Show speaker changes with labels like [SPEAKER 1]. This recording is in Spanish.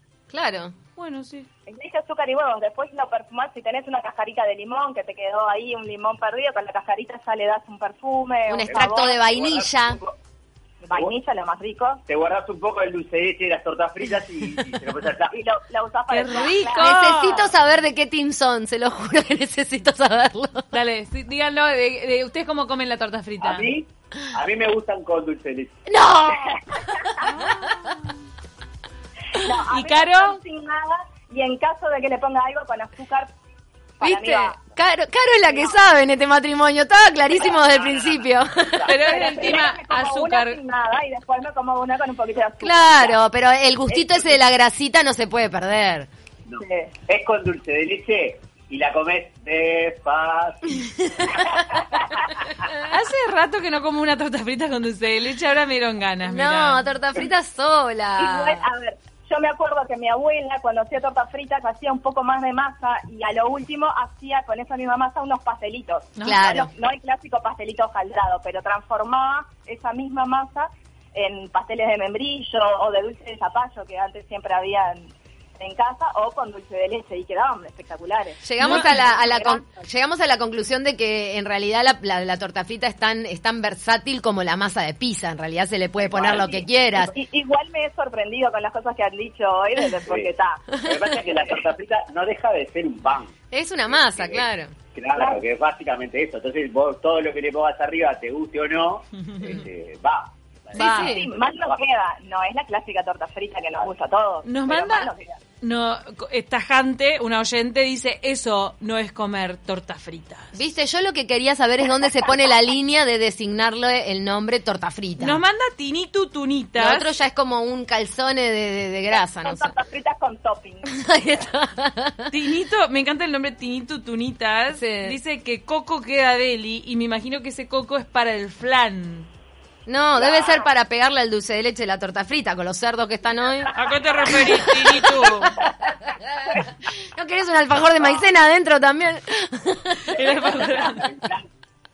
[SPEAKER 1] Claro.
[SPEAKER 2] Bueno, sí.
[SPEAKER 3] Leche, azúcar y huevos. Después lo perfumás. Si tenés una cascarita de limón que te quedó ahí, un limón perdido, con la cascarita ya le das un perfume.
[SPEAKER 1] Un extracto
[SPEAKER 3] sabor.
[SPEAKER 1] de vainilla.
[SPEAKER 3] Vainilla, lo más rico.
[SPEAKER 4] Te guardas un poco el dulce de leche y las tortas fritas y, y se lo pones al plato.
[SPEAKER 3] Y lo, la usás para
[SPEAKER 2] ¡Qué
[SPEAKER 3] el-
[SPEAKER 2] rico!
[SPEAKER 1] Necesito saber de qué team son, se lo juro que necesito saberlo.
[SPEAKER 2] Dale, sí, díganlo, de, de- ¿ustedes cómo comen la torta frita?
[SPEAKER 4] A mí, a mí me gustan con dulce de leche.
[SPEAKER 1] ¡No!
[SPEAKER 3] No, a
[SPEAKER 2] ¿Y
[SPEAKER 3] mí
[SPEAKER 2] Caro?
[SPEAKER 3] no Sin nada. Y en caso de que le ponga algo con azúcar, para mí
[SPEAKER 1] ¿Viste?
[SPEAKER 3] va.
[SPEAKER 1] Caro, Caro es la que sabe en este matrimonio, estaba clarísimo desde el principio.
[SPEAKER 2] Pero es el
[SPEAKER 3] primero
[SPEAKER 2] tema
[SPEAKER 3] me como
[SPEAKER 2] azúcar.
[SPEAKER 3] Una sin nada y después me como una con un poquito de azúcar.
[SPEAKER 1] Claro, pero el gustito ese de la grasita no se puede perder.
[SPEAKER 4] No.
[SPEAKER 3] Sí.
[SPEAKER 4] Es con dulce de leche y la comes despacito.
[SPEAKER 2] Hace rato que no como una torta frita con dulce de leche, ahora me dieron ganas. mirá.
[SPEAKER 1] No, torta frita
[SPEAKER 3] Igual, ah,
[SPEAKER 1] sola.
[SPEAKER 3] a ver, yo me acuerdo que mi abuela cuando hacía tortas fritas hacía un poco más de masa y a lo último hacía con esa misma masa unos pastelitos.
[SPEAKER 2] No.
[SPEAKER 1] Claro.
[SPEAKER 3] No, los- no el clásico pastelito jaldrado, pero transformaba esa misma masa en pasteles de membrillo o de dulce de zapallo que antes siempre había en, en casa o con dulce de leche y quedaban espectaculares.
[SPEAKER 1] Llegamos
[SPEAKER 2] No.
[SPEAKER 1] a la, a la con- llegamos a la conclusión de que en realidad la, la- la torta frita es tan, es tan versátil como la masa de pizza, en realidad se le puede poner lo que quieras.
[SPEAKER 3] I- igual me he sorprendido con las cosas que han dicho hoy, desde- porque está.
[SPEAKER 4] Lo que pasa es que la torta frita no deja de ser un pan.
[SPEAKER 1] Es una masa, claro.
[SPEAKER 4] Claro, que es básicamente eso. Entonces, vos todo lo que le pongas arriba, te guste o no, este, va.
[SPEAKER 1] Sí,
[SPEAKER 2] Va.
[SPEAKER 1] sí.
[SPEAKER 3] Sí, mal no queda. No es la clásica torta frita que nos gusta a todos.
[SPEAKER 2] Nos
[SPEAKER 3] pero mal
[SPEAKER 2] manda
[SPEAKER 3] no queda.
[SPEAKER 2] no, co- eh, tajante, una oyente dice, eso no es comer tortas fritas.
[SPEAKER 1] Viste, yo lo que quería saber es dónde se pone la línea de designarle el nombre torta frita.
[SPEAKER 2] Nos manda Tinitu Tunitas.
[SPEAKER 1] Lo otro ya es como un calzone de, de- de grasa, no
[SPEAKER 3] Son
[SPEAKER 1] sé.
[SPEAKER 3] tortas fritas con topping.
[SPEAKER 1] Ahí está.
[SPEAKER 2] Tinito, me encanta el nombre Tinito Tunitas.
[SPEAKER 1] Sí.
[SPEAKER 2] Dice que Coco queda deli y me imagino que ese Coco es para el flan.
[SPEAKER 1] No, debe ser para pegarle al dulce de leche de la torta frita con los cerdos que están hoy.
[SPEAKER 2] ¿A qué te referís, Tinito?
[SPEAKER 1] ¿No querés un alfajor de maicena adentro también?
[SPEAKER 2] Era para-